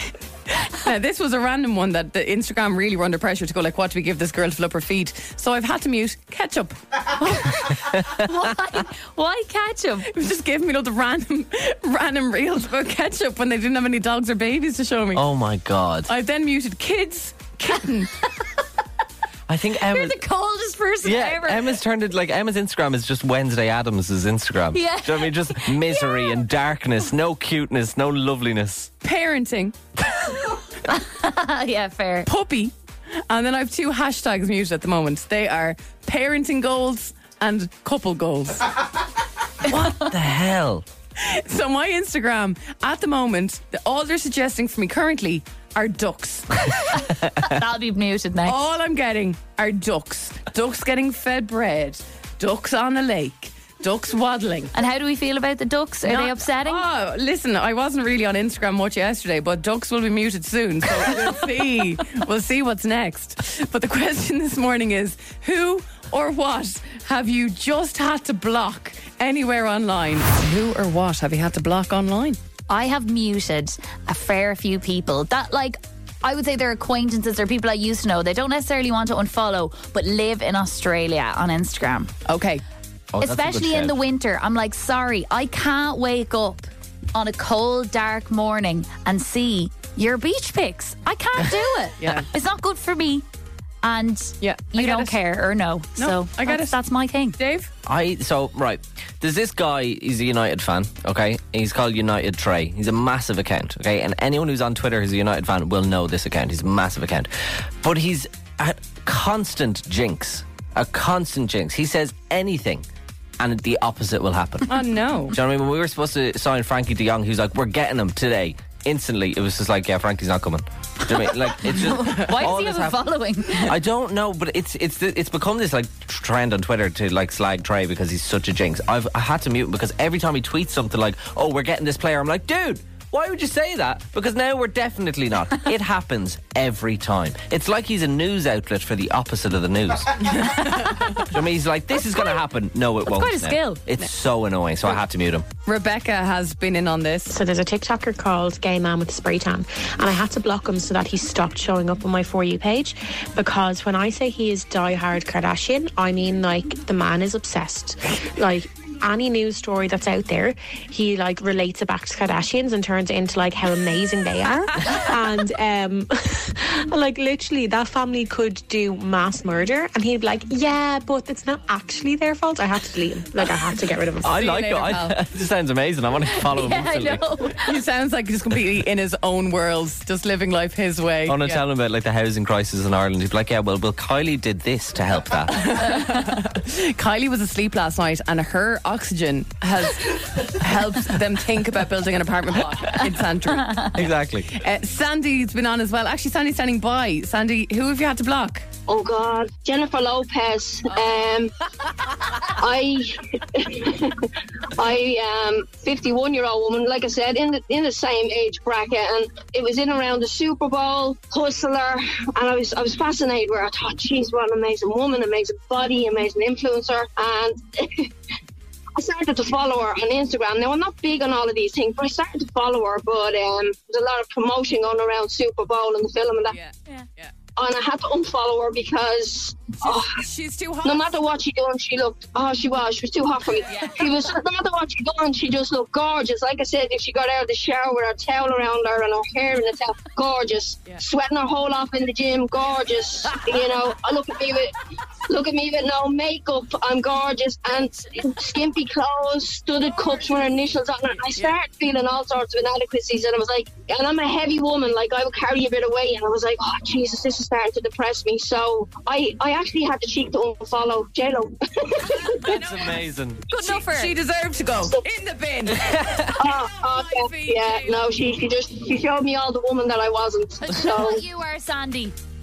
Now, this was a random one that the Instagram really were under pressure to go like, what do we give this girl to fill up her feet? So I've had to mute ketchup. why, why catch them? It was just giving me all the random, random reels about ketchup when they didn't have any dogs or babies to show me. Oh my god! I, I've then muted kids, kitten, think You're Emma. the coldest person Yeah, ever. Emma's turned it like Emma's Instagram is just Wednesday Adams's Instagram. Yeah. Do you know what I mean? Just misery and darkness, no cuteness, no loveliness. parenting. Oh, yeah, fair. puppy. And then I have two hashtags muted at the moment. They are parenting goals and couple goals. What the hell? so my Instagram at the moment, the- all they're suggesting for me currently are ducks. That'll be muted next. Oh. All I'm getting are ducks. Ducks getting fed bread. Ducks on a lake. Ducks waddling. And how do we feel about the ducks? Are Not- they upsetting? Oh, listen, I wasn't really on Instagram much yesterday, but ducks will be muted soon, so we'll see. We'll see what's next. But the question this morning is who or what have you just had to block anywhere online? Who or what have you had to block online? I have muted a fair few people that, like, I would say they're acquaintances or people I used to know. They don't necessarily want to unfollow, but live in Australia on Instagram. Okay. Oh, that's a good Especially in shout. the winter. I'm like, sorry, I can't wake up on a cold, dark morning and see your beach pics. I can't do it. Yeah. It's not good for me. And Yeah, I you get don't it. care or no. No, so I get that's, it. that's my thing. Dave? I so right. There's this guy. He's a United fan. Okay, he's called United Trey. He's a massive account. Okay, and anyone who's on Twitter who's a United fan will know this account. He's a massive account, but he's a constant jinx. A constant jinx. He says anything, and the opposite will happen. Oh, no. Do you know what I mean? When we were supposed to sign Frankie De Jong, he was like, "We're getting him today." Instantly, it was just like, "Yeah, Frankie's not coming." Do you know what I mean? Like, it's just Why all does he this have a happen- following? I don't know, but it's it's the- it's become this like trend on Twitter to like slag Trey because he's such a jinx. I've I had to mute him because every time he tweets something like, "Oh, we're getting this player," I'm like, dude. Why would you say that? Because now we're definitely not. It happens every time. It's like he's a news outlet for the opposite of the news. Do you know what I mean, he's like, this is going to happen. No, it won't. quite a now. skill. It's so annoying. So I had to mute him. Rebecca has been in on this. So there's a TikToker called Gay Man with Spray Tan, and I had to block him so that he stopped showing up on my For You page because when I say he is diehard Kardashian, I mean like the man is obsessed. Like any news story that's out there, he like relates it back to Kardashians and turns it into like how amazing they are. and um like literally that family could do mass murder and he'd be like, Yeah, but it's not actually their fault. I had to delete him. Like I had to get rid of him. I See you like it. later, I, pal. it sounds amazing. I want to follow him yeah, I instantly. know. He sounds like he's completely in his own world, just living life his way. I want to Yeah. tell him about like the housing crisis in Ireland. He'd be like, "Yeah, well, well, Kylie did this to help that." Kylie was asleep last night, and her oxygen has helped them think about building an apartment block in Santry. exactly. Uh, Sandy's been on as well. Actually, Sandy's standing by. Sandy, who have you had to block? Oh God, Jennifer Lopez. Um, I, I am 51 year old woman. Like I said, in the in the same age bracket, and it was in around the Super Bowl, hustler, and I was I was fascinated. Where I thought, geez, what an amazing woman, amazing body, amazing influencer, and. I started to follow her on Instagram. Now I'm not big on all of these things, but I started to follow her. But um, there's a lot of promotion going around Super Bowl and the film and that yeah. and I had to unfollow her because oh, She's too hot. no matter what she done, she looked. Oh, she was. She was too hot for me. She was. No matter what she done, she just looked gorgeous. Like I said, if she got out of the shower with her towel around her and her hair in a towel, gorgeous. Sweating her whole off in the gym, gorgeous. you know, I look at me with. Look at me with no makeup. I'm gorgeous and skimpy clothes, studded cups with her initials on it. I started feeling all sorts of inadequacies, and I was like, and I'm a heavy woman, like I would carry a bit of weight, and I was like, oh Jesus, this is starting to depress me. So I, I actually had the cheek to unfollow JLo. That's amazing. Good enough for her. She deserved to go in the bin. Oh, Fine, yeah, yeah, JLo. no, she, she just she showed me all the woman that I wasn't. But you know So what oh, you are, Sandy.